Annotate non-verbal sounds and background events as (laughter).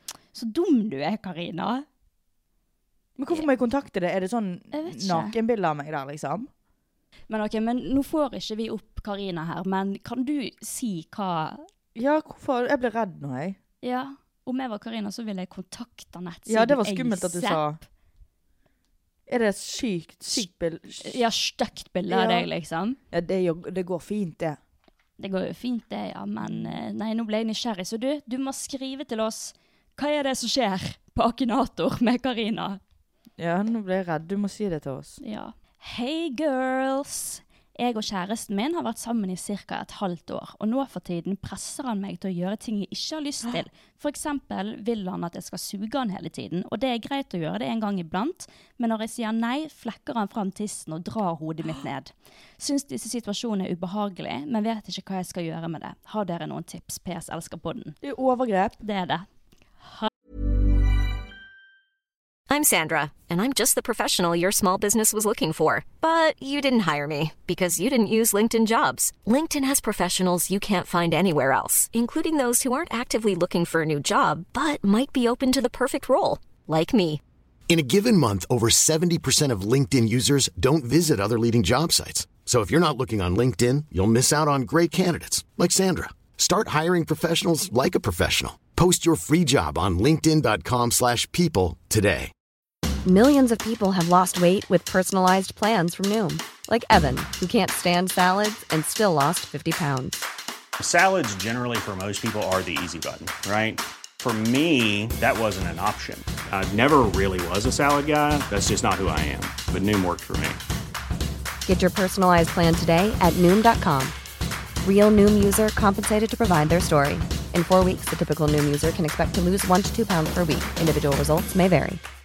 så dum du er, Karina. Men hvorfor må jeg kontakte det? Er det sånn Jeg vet ikke. nakenbilder av meg der, liksom? Men ok, men nå får ikke vi opp Karina her, men kan du si hva Ja, hvorfor? Jeg ble redd nå, jeg. Ja, om jeg var Karina, så ville jeg kontakta nettsiden Ja, det var skummelt at du ASAP. sa Er det et sykt, sykt bilde? Ja, stygt bilde av Ja. deg, liksom. Ja, det, er jo- det går fint, det. Det går jo fint, det, ja, men eh, Nei, nå ble jeg nysgjerrig, så du, du må skrive til oss. Hva er det som skjer på Akinator med Karina? Ja, nå ble jeg redd. Du må si det til oss. Ja. Hei, girls! Jeg og kjæresten min har vært sammen i ca. et halvt år, og nå for tiden presser han meg til å gjøre ting jeg ikke har lyst til. F.eks. vil han at jeg skal suge han hele tiden, og det er greit å gjøre det en gang iblant, men når jeg sier nei, flekker han fram tissen og drar hodet mitt ned. Syns disse situasjonene er ubehagelig, men vet ikke hva jeg skal gjøre med det. Har dere noen tips? PS elsker podden. Det er (laughs) overgrep. Det er det. I'm Sandra, and I'm just the professional your small business was looking for. But you didn't hire me because you didn't use LinkedIn jobs. LinkedIn has professionals you can't find anywhere else, including those who aren't actively looking for a new job but might be open to the perfect role, like me. In a given month, over 70% of LinkedIn users don't visit other leading job sites. So if you're not looking on LinkedIn, you'll miss out on great candidates like Sandra. Start hiring professionals like a professional. Post your free job on linkedin.com/people slash people today. Millions of people have lost weight with personalized plans from Noom, like Evan, who can't stand salads and still lost 50 pounds. Salads, generally, for most people, are the easy button, right? For me, that wasn't an option. I never really was a salad guy. That's just not who I am. But Noom worked for me. Get your personalized plan today at Noom.com. Real Noom user compensated to provide their story. In four weeks, the typical Noom user can expect to lose one to two pounds per week. Individual results may vary.